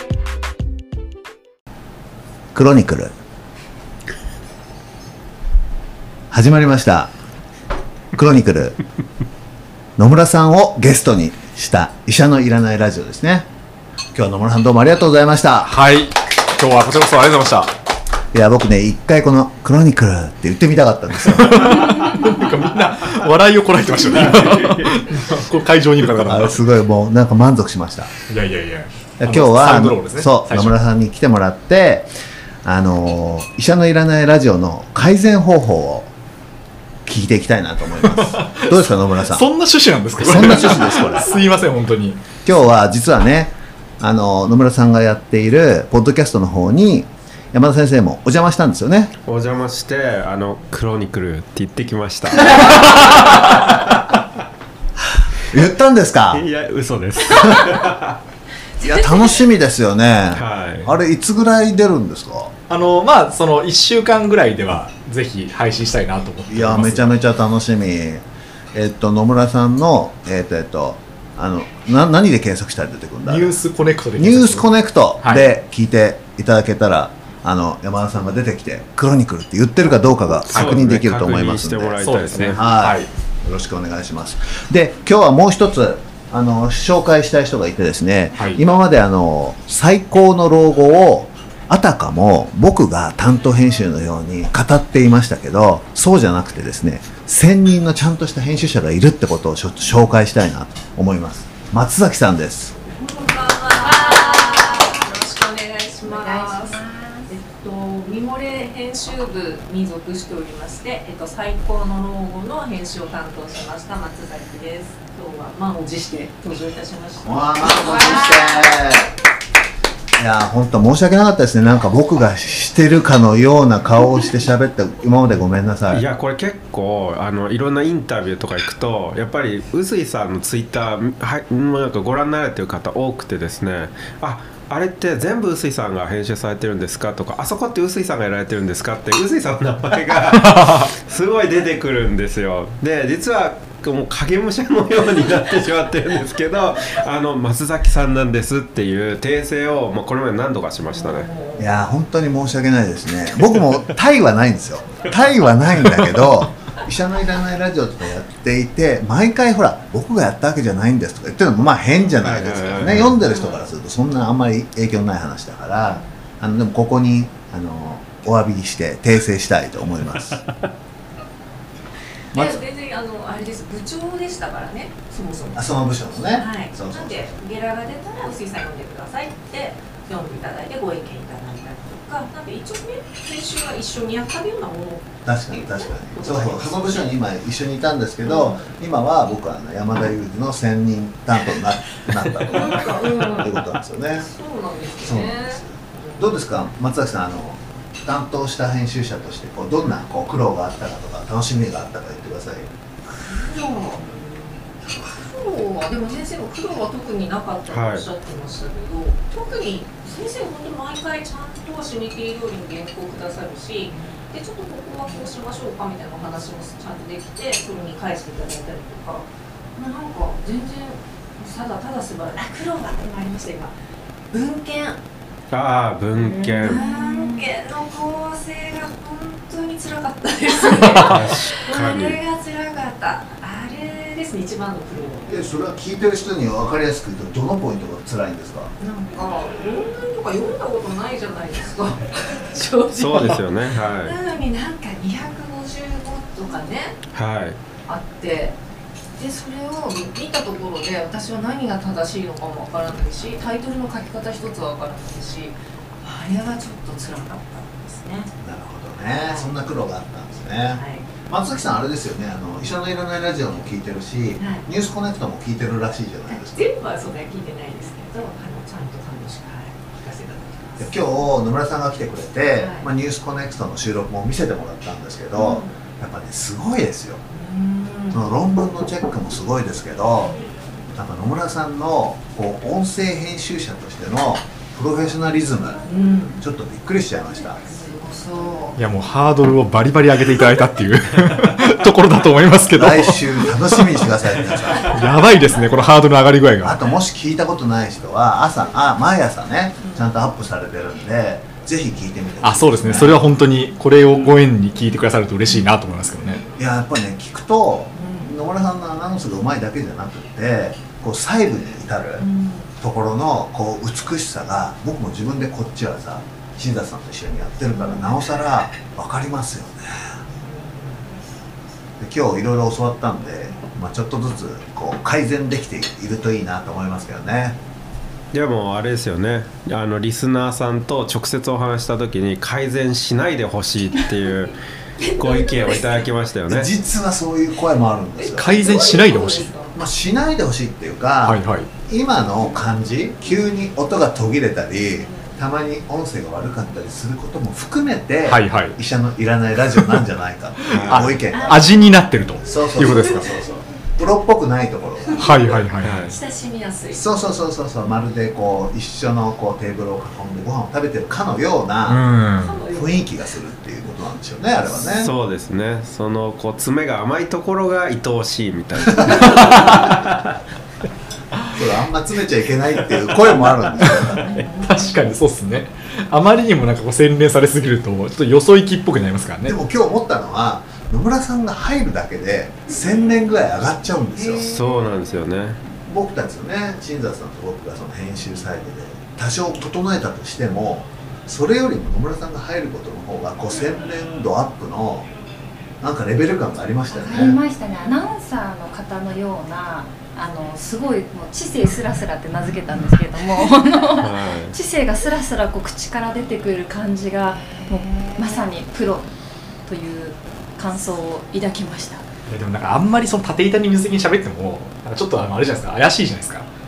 クロニクル始まりましたクロニクル野村さんをゲストにした医者のいらないラジオですね今日は野村さんどうもありがとうございましたはい。今日はこちらこそありがとうございましいや僕ね一回この「クロニクル」って言ってみたかったん ですよた。笑いをこらえてましたね。 こう会場にいる方あ々れが。すごいもうなんか満足しましたいやいやいや。今日はサあウンドローのルですね。そう最野初村さんに来てもらってあのー医者のいらないラジオの改善方法を聞いていきたいなと思います どうですか野村さんそんな趣旨なんですかそんな趣旨ですこれ すいません、本当に。今日は実はねあの野村さんがやっているポッドキャストの方に山田先生もお邪魔したんですよねお邪魔してあのクロニクルって言ってきました言ったんですかいや嘘ですいや楽しみですよね、はいあれいつぐらい出るんですかあの、まあ、その、1週間ぐらいでは、ぜひ配信したいなと思っておいりまやす。めちゃめちゃ楽しみえっと野村さんのえっとえっとあのな何で検索したら出てくるんだニュースコネクトで。ニュースコネネクトはいで聞いていただけたら、あの山田さんが出てきて「クロニクル」って言ってるかどうかが確認できると思いますんでそうですね確認してもらクいト。そうですね。はい、よ。ろしくお願いします。で、今日はもう一つ、あの、紹介したい人がいてですね、はい今まであの、最高の老後を、あたかも僕が担当編集のように語っていましたけど、そうじゃなくてですね、専任のちゃんとした編集者がいるってことをちょっと紹介したいなと思います。松崎さんです。よろしくお願いします。えっと、ミモレ編集部に属しておりまして、えっと、最高の老後の編集を担当しました松崎です。今日は満を持して登場いたしました。わー、まずいやー、本当申し訳なかったですね。なんか僕がしてるかのような顔をして喋って、今までごめんなさい。いやこれ結構あのいろんなインタビューとか行くとやっぱり臼井さんのツイッターはいもうなんかご覧になれてる方多くてですねああれって全部臼井さんが編集されてるんですかとかあそこって臼井さんがやられてるんですかって臼井さんの名前がすごい出てくるんですよで実はもう影武者のようになってしまってるんですけどあの松崎さんなんですっていう訂正を、まあ、これまで何度かしましたねいやー本当に申し訳ないですね僕もタイはないんですよタイはないんだけ ど「医者のいらないラジオ」とかやっていて毎回ほら僕がやったわけじゃないんですとか言ってるのもまあ変じゃないですからはいはいはねい読んでる人からするとそんなあんまり影響ない話だからあのでもここにあのお詫びして訂正したいと思いますいまやず全然あのあれです部長でしたからねそもそも。 あはその部署のね、い。そうそうなんでゲラが出たら薄井さん読んでくださいって読んでいただいてご意見いただいたりとか、なんで一応ね編集は一緒にやったようなものを確かに確かにそうそうその部署に今一緒にいたんですけど、今は僕はあの山田裕二の専任担当になな ったと。なんかうんということなんですよね。そうなんですそうね。なんです。どうですか、松崎さん、あの担当した編集者として、こうどんなこう苦労があったかとか、楽しみがあったか言ってくださいよ。苦労苦労はでも先生も苦労は特になかったとおっしゃってましたけど、特に先生本当毎回ちゃんと締め切り通りに原稿をくださるしでちょっとここはこうしましょうかみたいなお話もちゃんとできてそれに返していただいたりとかまあなんか全然ただただ素晴らしいあ苦労があってまいりました今文献ああ文献文献の構成が本当につらかったですね 確かあにれがつらかったあれですね一番の苦労で、それは聞いてる人に分かりやすく言うと、どのポイントが辛いんですか。なんか論文とか読んだことないじゃないですか正直そうですよねはなのになんか255とかねいはいあってでそれを見たところで私は何が正しいのかもわからないしタイトルの書き方一つはわからないしあれはちょっと辛かったんですねなるほどね、そんな苦労があったんですね。はい松崎さん、あれですよね、あの医者のいらないラジオも聞いてるし、ニュースコネクトも聞いてるらしいじゃないですか。全部はそんな聞いてないですけどあのちゃんと楽しくはい聞かせていただきますで今日野村さんが来てくれて、はいまあ、ニュースコネクトの収録も見せてもらったんですけど、うんやっぱねすごいですようーんその論文のチェックもすごいですけどなんか野村さんのこう音声編集者としてのプロフェッショナリズムうんちょっとびっくりしちゃいましたすごそういや、もうハードルをバリバリ上げていただいたっていう。 ところだと思いますけど来週楽しみにしてください皆さん やばいですねこのハードルの上がり具合あがともし聞いたことない人は朝あ毎朝ねちゃんとアップされてるんでぜひ聞いてみてくださいあそうですねそれは本当にこれをご縁に聞いてくださると嬉しいなと思いますけどねいややっぱりね聞くと野村さんのアナウンスがうまいだけじゃなくてこう細部に至るところのこう美しさが僕も自分でこっちはさ新田さんと一緒にやってるからなおさら分かりますよねで今日いろいろ教わったんで、まあ、ちょっとずつこう改善できているといいなと思いますけどねでもあれですよねあのリスナーさんと直接お話した時に改善しないでほしいっていうご意見をいただきましたよね実はそういう声もあるんですよ、改善しないでほしいまあ、しないでほしいっていうか、はいはい今の感じ急に音が途切れたりたまに音声が悪かったりすることも含めて、はいはい医者のいらないラジオなんじゃないかっていうご意見が味になってるとそうそういそうこうとですそうかそうプロっぽくないところがはいはいはいははい親しみやすい。そうそうそうそうそうまるでこう一緒のこうテーブルを囲んでご飯を食べてるかのようなうん雰囲気がするっていうことなんでしょうねあれはねそうですねそのこう爪が甘いところが愛おしいみたいなそれあんま詰めちゃいけないっていう声もあるんですよ 確かにそうっすねあまりにもなんかこう洗練されすぎるとちょっとよそ行きっぽくなりますからねでも今日思ったのは野村さんが入るだけで1000年ぐらい上がっちゃうんですよそうなんですよね僕たちのね新座さんと僕がその編集サイトで多少整えたとしてもそれよりも野村さんが入ることの方が5000年度アップのなんかレベル感がありましたよありねましたねアナウンサーの方のようなあのすごいもう知性すらすらって名付けたんですけれども あのは知性がすらすらこう口から出てくる感じがもうまさにプロという感想を抱きましたいやでもなんかあんまりその縦板に水着に喋ってもなんかちょっとあのあれじゃないですか怪しいじゃないですか